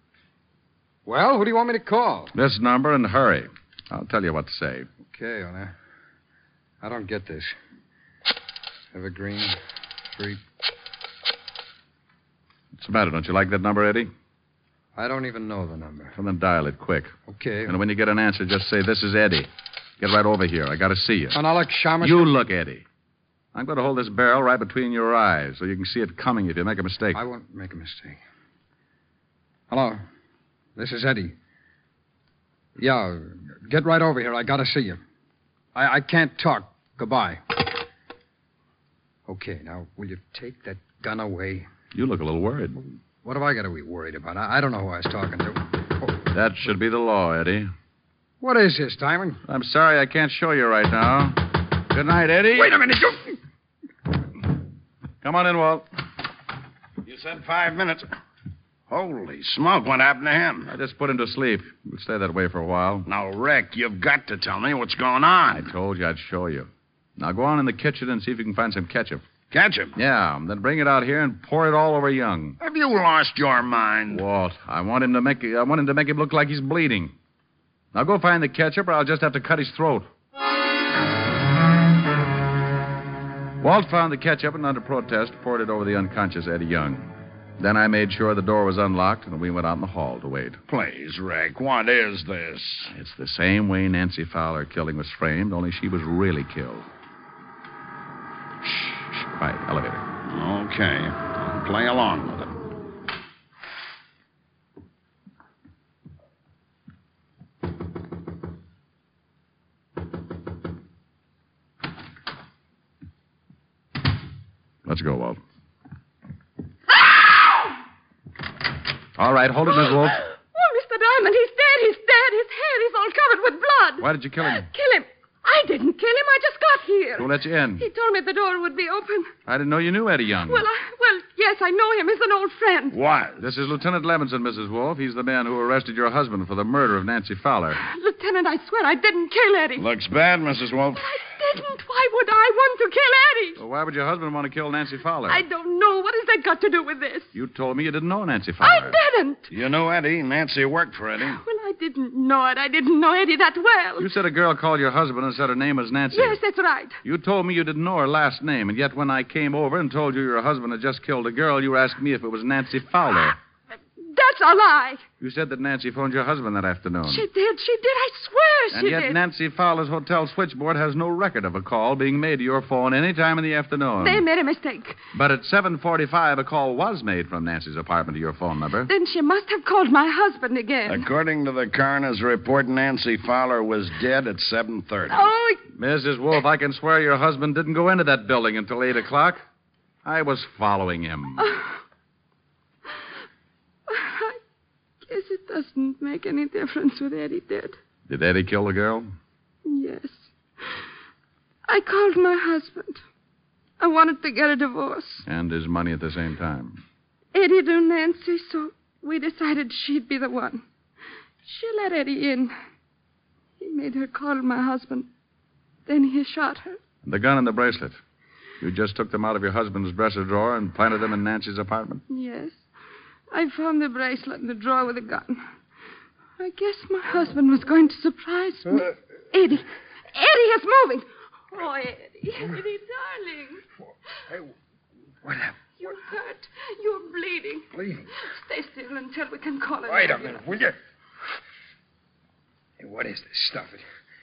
Well, who do you want me to call? This number and hurry. I'll tell you what to say. Okay, well, now, I don't get this. Evergreen Street. What's the matter? Don't you like that number, Eddie? I don't even know the number. Well, then dial it quick. Okay. And when you get an answer, just say, This is Eddie. Get right over here. I got to see you. And I'll look Shamus. You look, Eddie. I'm going to hold this barrel right between your eyes so you can see it coming if you make a mistake. I won't make a mistake. Hello. This is Eddie. Yeah, get right over here. I got to see you. I, I can't talk. Goodbye. Okay, now, will you take that gun away? You look a little worried. What have I got to be worried about? I, I don't know who I was talking to. That should be the law, Eddie. What is this, Diamond? I'm sorry I can't show you right now. Good night, Eddie. Wait a minute, you. Come on in, Walt. You said five minutes. Holy smoke, what happened to him? I just put him to sleep. We'll stay that way for a while. Now, Rick, you've got to tell me what's going I on. told you I'd show you. Now go on in the kitchen and see if you can find some ketchup. Catch him. Yeah, then bring it out here and pour it all over Young. Have you lost your mind? Walt, I want him to make I want him to make him look like he's bleeding. Now go find the ketchup, or I'll just have to cut his throat. Walt found the ketchup and, under protest, poured it over the unconscious Eddie Young. Then I made sure the door was unlocked, and we went out in the hall to wait. Please, Rick, what is this? It's the same way Nancy Fowler killing was framed, only she was really killed. Shh, shh, quiet, elevator. Okay, I'll play along with it. Let's go, Walt. All right, hold it, Miss Wolf. Oh, Mr. Diamond, he's dead. He's dead. His head is all covered with blood. Uh, Why did you kill him? Kill him. I didn't kill him. I just got here. Who let you in? He told me the door would be open. I didn't know you knew Eddie Young. Well, I, well, yes, I know him. He's an old friend. What? This is Lieutenant Levinson, Mrs. Wolf. He's the man who arrested your husband for the murder of Nancy Fowler. Lieutenant, I swear I didn't kill Eddie. Looks bad, Mrs. Wolf. I didn't. Why would I want to kill Eddie? Well, why would your husband want to kill Nancy Fowler? I don't know. What has that got to do with this? You told me you didn't know Nancy I Fowler. didn't. You know Eddie. Nancy worked for Eddie. Well, I didn't know it. I didn't know Eddie that well. You said a girl called your husband and said her name was Nancy. Yes, that's right. You told me you didn't know her last name, and yet when I came over and told you your husband had just killed a girl, you asked me if it was Nancy Fowler. That's a lie. You said that Nancy phoned your husband that afternoon. She did. She did. I swear Oh. and she yet did. Nancy Fowler's hotel switchboard has no record of a call being made to your phone any time in the afternoon. They made a mistake. But at 7:45 a call was made from Nancy's apartment to your phone number. Then she must have called my husband again. According to the coroner's report, Nancy Fowler was dead at 7.30. Oh, Mrs. Wolf, I can swear your husband didn't go into that building until 8 o'clock. I was following him. Oh, I guess it doesn't make any difference what Eddie did. Did Eddie kill the girl? Yes. I called my husband. I wanted to get a divorce. And his money at the same time. Eddie knew Nancy, so we decided she'd be the one. She let Eddie in. He made her call my husband. Then he shot her. The gun and the bracelet. You just took them out of your husband's dresser drawer and planted them in Nancy's apartment? Yes. I found the bracelet in the drawer with the gun. I guess my husband was going to surprise Uh, me. Eddie. Eddie is moving. Oh, Eddie. Eddie, darling. What happened? You're hurt. You're bleeding. Please. Stay still until we can call an Wait a ambulance. minute, will you? Hey, what is this stuff?